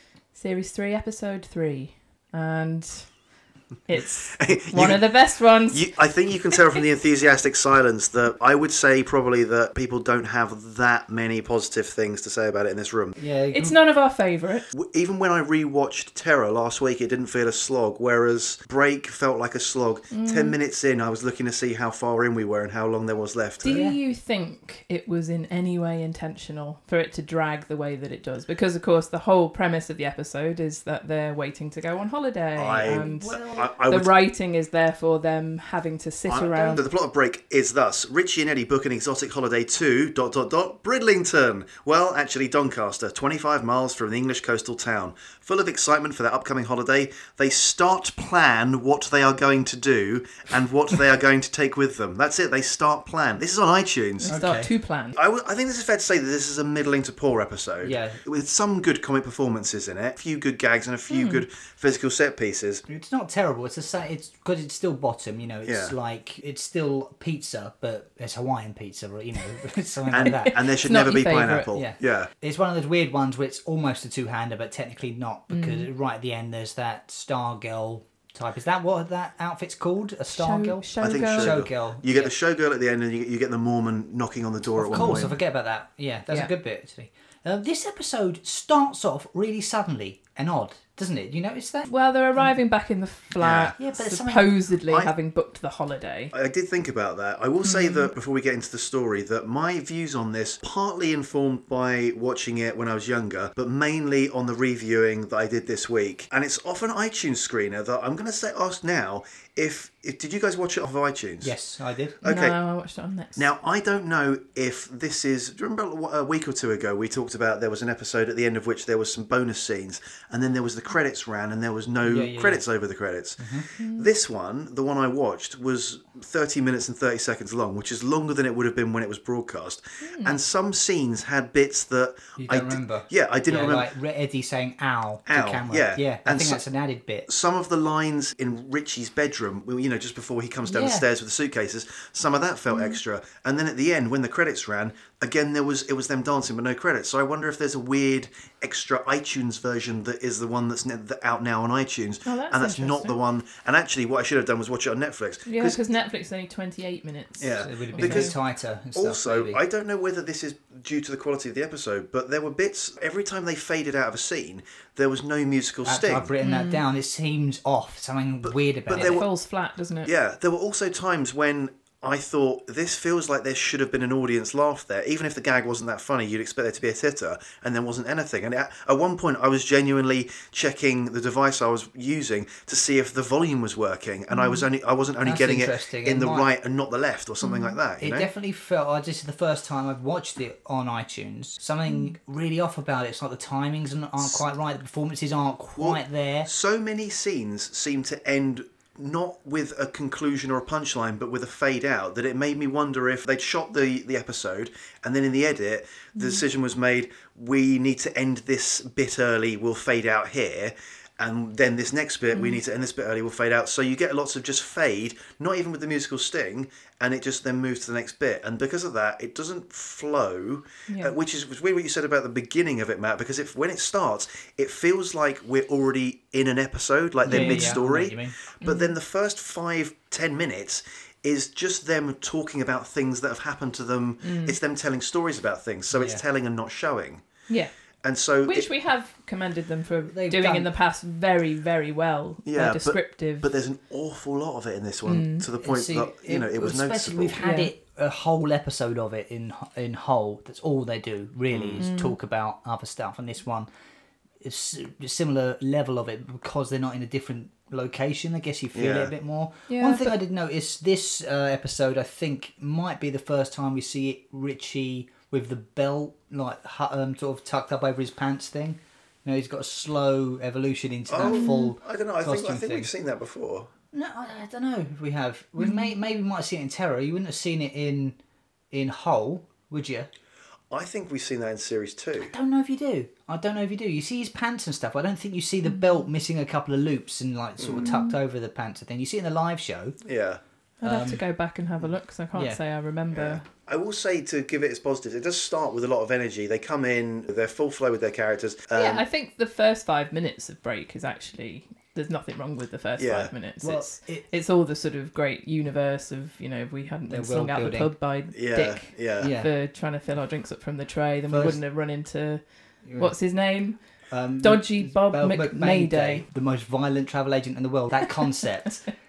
Series 3, Episode 3. And it's one You- of the best ones. You, I think you can tell from the enthusiastic silence that I would say probably that people don't have that many positive things to say about it in this room. yeah, you it's can- none of our favourite. W- Even when I rewatched Terror last week, it didn't feel a slog, whereas Break felt like a slog. Mm. Ten minutes in, I was looking to see how far in we were and how long there was left. Do you think it was in any way intentional for it to drag the way that it does? Because, of course, the whole premise of the episode is that they're waiting to go on holiday. I, and I, I the would writing is there for them having to um, sit I- around. The, the plot of Break is thus: Richie and Eddie book an exotic holiday to dot dot dot Bridlington. Well, actually Doncaster, 25 miles from the English coastal town. Full of excitement for their upcoming holiday, they start plan what they are going to do and what they are going to take with them. That's it. They start plan. This is on iTunes. Start Okay. to plan. I, w- I think this is fair to say that this is a middling to poor episode. Yeah. With some good comic performances in it, a few good gags, and a few Hmm. good physical set pieces. It's not terrible. It's a sa- it's because it's still bottom. You know, it's Yeah. like it's still pizza, but it's Hawaiian pizza, or you know, something And, like that. and there should not never your be favourite. pineapple. Yeah. yeah. It's one of those weird ones where it's almost a two-hander, but technically not Mm. because right at the end there's that star girl type. Is that what that outfit's called? A star girl? Show, I think showgirl. showgirl. Showgirl, You get the showgirl at the end, and you get, you get the Mormon knocking on the door at Of one course, I point. forget about that. Yeah, that's Yeah. a good bit actually. Uh, this episode starts off really suddenly and odd, doesn't it? You notice that? Well, they're arriving back in the flat, Yeah, but it's something- supposedly I- having booked the holiday. I did think about that. I will say that before we get into the story, that my views on this partly informed by watching it when I was younger, but mainly on the reviewing that I did this week. And it's off an iTunes screener that I'm going to say ask now if, if did you guys watch it off of iTunes? Yes, I did. Okay. No, I watched it on Next. Now, I don't know if this is. Do you remember a week or two ago we talked about there was an episode at the end of which there was some bonus scenes, and then there was the credits ran, and there was no Yeah, yeah, Mm-hmm. credits over the credits. This one, the one I watched, was 30 minutes and 30 seconds long, which is longer than it would have been when it was broadcast. And some scenes had bits that Hmm. You I don't di- remember? yeah, I didn't yeah, remember. Like Red Eddie saying "ow" to Ow, camera. yeah. yeah. I And think so- that's an added bit. some of the lines in Richie's bedroom, well, you know, just before he comes down the Yeah. stairs with the suitcases, some of that felt Mm-hmm. extra. And then at the end, when the credits ran, again there was it was them dancing but no credits. So I wonder if there's a weird extra iTunes version that is the one that's ne- that out now on iTunes, Oh, that's and that's not the interesting. one. And actually, what I should have done was watch it on Netflix. yeah, because Netflix only twenty-eight minutes. Yeah. It would have been Because- because tighter and stuff. Also, maybe. I don't know whether this is due to the quality of the episode, but there were bits every time they faded out of a scene, there was no musical That's- sting. I've written that down. It seems off. Something weird about but it. It there were- falls flat, doesn't it? Yeah, there were also times when I thought this feels like there should have been an audience laugh there, even if the gag wasn't that funny. You'd expect there to be a titter, and there wasn't anything. And at, at one point, I was genuinely checking the device I was using to see if the volume was working, and I was only I wasn't Mm. only That's getting it interesting. in It the might- Mm. right and not the left or something like that. You It know? definitely felt. I this is the first time I've watched it on iTunes. Something Hmm. really off about it. It's like the timings aren't aren't quite right. The performances aren't quite there. so many scenes seem to end not with a conclusion or a punchline but with a fade out that it made me wonder if they'd shot the the episode and then in the edit the decision was made we need to end this bit early we'll fade out here and then this next bit we need to end this bit early we'll fade out so you get lots of just fade not even with the musical sting and it just then moves to the next bit and because of that it doesn't flow Yeah. uh, which is was weird what you said about the beginning of it matt because if when it starts it feels like we're already in an episode like they're Yeah, yeah, yeah, I know what mid-story you mean. Mm. but then the first five ten minutes is just them talking about things that have happened to them it's them telling stories about things so it's Mm. Yeah. telling and not showing Yeah. and so Which it- we have commended them for They've doing done- in the past very, very well. They're Yeah, but- descriptive. but there's an awful lot of it in this one to the point Mm. See, that you know it was especially noticeable We've had Yeah. it a whole episode of it in in whole. That's all they do really Mm. is talk about other stuff. And this one, is a similar level of it because they're not in a different location. I guess you feel Yeah. it a bit more. Yeah, one thing but- I did notice this uh, episode, I think, might be the first time we see it Richie with the belt like hu- um, sort of tucked up over his pants thing. You know, he's got a slow evolution into that Oh, full. i don't know i think, I costume think thing. we've seen that before No, I, I don't know if we have. We may, maybe might have seen it in Terror. You wouldn't have seen it in in Hole, would you? i think we've seen that in series two I don't know if you do. I don't know if you do. You see his pants and stuff. I don't think you see Hmm. the belt missing a couple of loops and like sort of tucked over the pants and thing. You see it in the live show. yeah I'd have to go back and have a look because I can't yeah. say I remember. I will say to give it its positives, it does start with a lot of energy. They come in, they're full flow with their characters. Um, yeah, I think the first five minutes of break is actually there's nothing wrong with the first Yeah. five minutes. Well, it's it- it's all the sort of great universe of you know if we hadn't been The slung out the world-building. pub by yeah, Dick yeah, Yeah. for trying to fill our drinks up from the tray, then we First- wouldn't have run into You're what's his name, Um, Dodgy Bob Bel- Mc- McMayday, Mayday. the most violent travel agent in the world. That concept,